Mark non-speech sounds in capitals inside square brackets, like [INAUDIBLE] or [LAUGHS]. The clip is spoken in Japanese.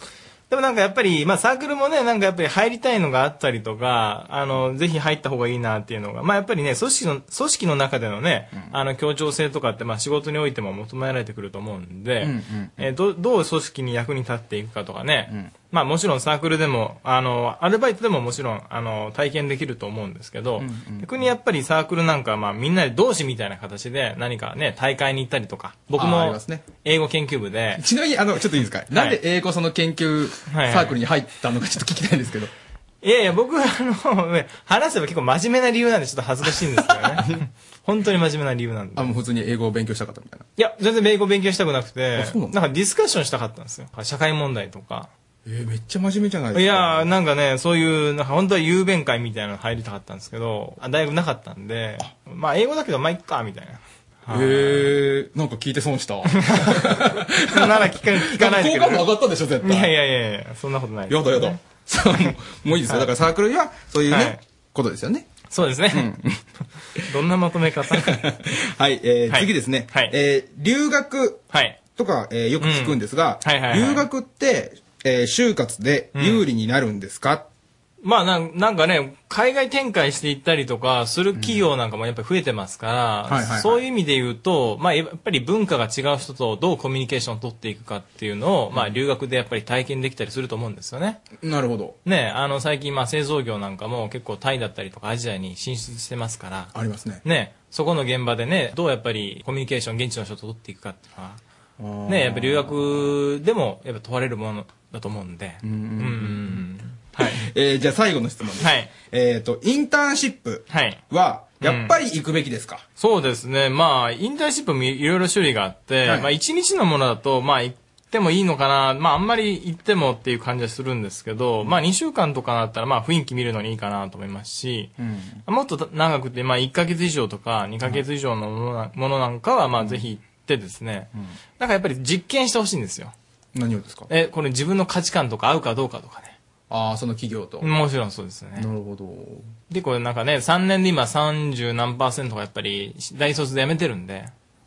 でもなんかやっぱり、まあサークルもね、なんかやっぱり入りたいのがあったりとか、あの、ぜひ入った方がいいなっていうのが、まあやっぱりね、組織の、組織の中でのね、あの、協調性とかって、まあ仕事においても求められてくると思うんで、うんうんえーどどう組織に役に立っていくかとかね、まあもちろんサークルでも、あの、アルバイトでももちろん、あの、体験できると思うんですけど、逆にやっぱりサークルなんかは、まあみんなで同士みたいな形で何かね、大会に行ったりとか、僕あーありもますね英語研究部で、 [LAUGHS] ちなみに、あの、ちょっといいですかなんで英語その研究サはいークルに入ったのかちょっと聞きたいんですけど。いやいや、僕はあの、ね話せば結構真面目な理由なんでちょっと恥ずかしい [LAUGHS] んですけどね。本当に真面目な理由なんで。あ、もう普通に英語を勉強したかったみたいな。いや、全然英語勉強したくなくてあそうな、なんかディスカッションしたかったんですよ。社会問題とか。えーめっちゃ真面目じゃないですか。いやー、なんかね、そういう、なんか本当は雄弁会みたいなの入りたかったんですけど、あ大学なかったんで、まあ英語だけど、まあいっか、みたいな。へえ、なんか聞いて損 [LAUGHS] した。なら聞か聞かないでくれる好感度上がったでしょ、絶い対。やいやいやいや、そんなことないですやだや [LAUGHS] だ。そうもうもういいですよ。だからサークルには、そういうね、はいことですよね。そうですね。どんなまとめ方 [LAUGHS] はい、えー次ですね。えー留学とか、えーよく聞くんですが、うんはいはいはい留学って、えー就活で有利になるんですか、まあなんなんかね、海外展開していったりとかする企業なんかもやっぱり増えてますかはいら、はいはいそういう意味で言うと、まあやっぱり文化が違う人とどうコミュニケーションを取っていくかっていうのを、まあ留学でやっぱり体験できたりすると思うんですよね。なるほど。ね、あの最近まあ製造業なんかも結構タイだったりとかアジアに進出してますから、ありますね。ね、そこの現場でね、どうやっぱりコミュニケーション、現地の人と取っていくかっていうのは、ね、やっぱり留学でもやっぱ問われるものだと思うんで、うんうんうん [LAUGHS] えーじゃあ最後の質問です。えっ、と、インターンシップは、やっぱり行くべきですか、そうですね。まあ、インターンシップもいろいろ種類があって、はいまあ、1日のものだと、まあ、行ってもいいのかな。まあ、あんまり行ってもっていう感じはするんですけど、まあ、2週間とかだったら、まあ、雰囲気見るのにいいかなと思いますし、もっと長くて、まあ、1ヶ月以上とか、2ヶ月以上のものなものなんかは、まあ、ぜひ行ってですね、なんかやっぱり実験してほしいんですよ。何をですかえ、これ自分の価値観とか合うかどうかとかね。ああ、その企業と。もちろんそうですね。なるほど。で、これなんかね、3年で今30何パーセントがやっぱり大卒で辞めてるんで。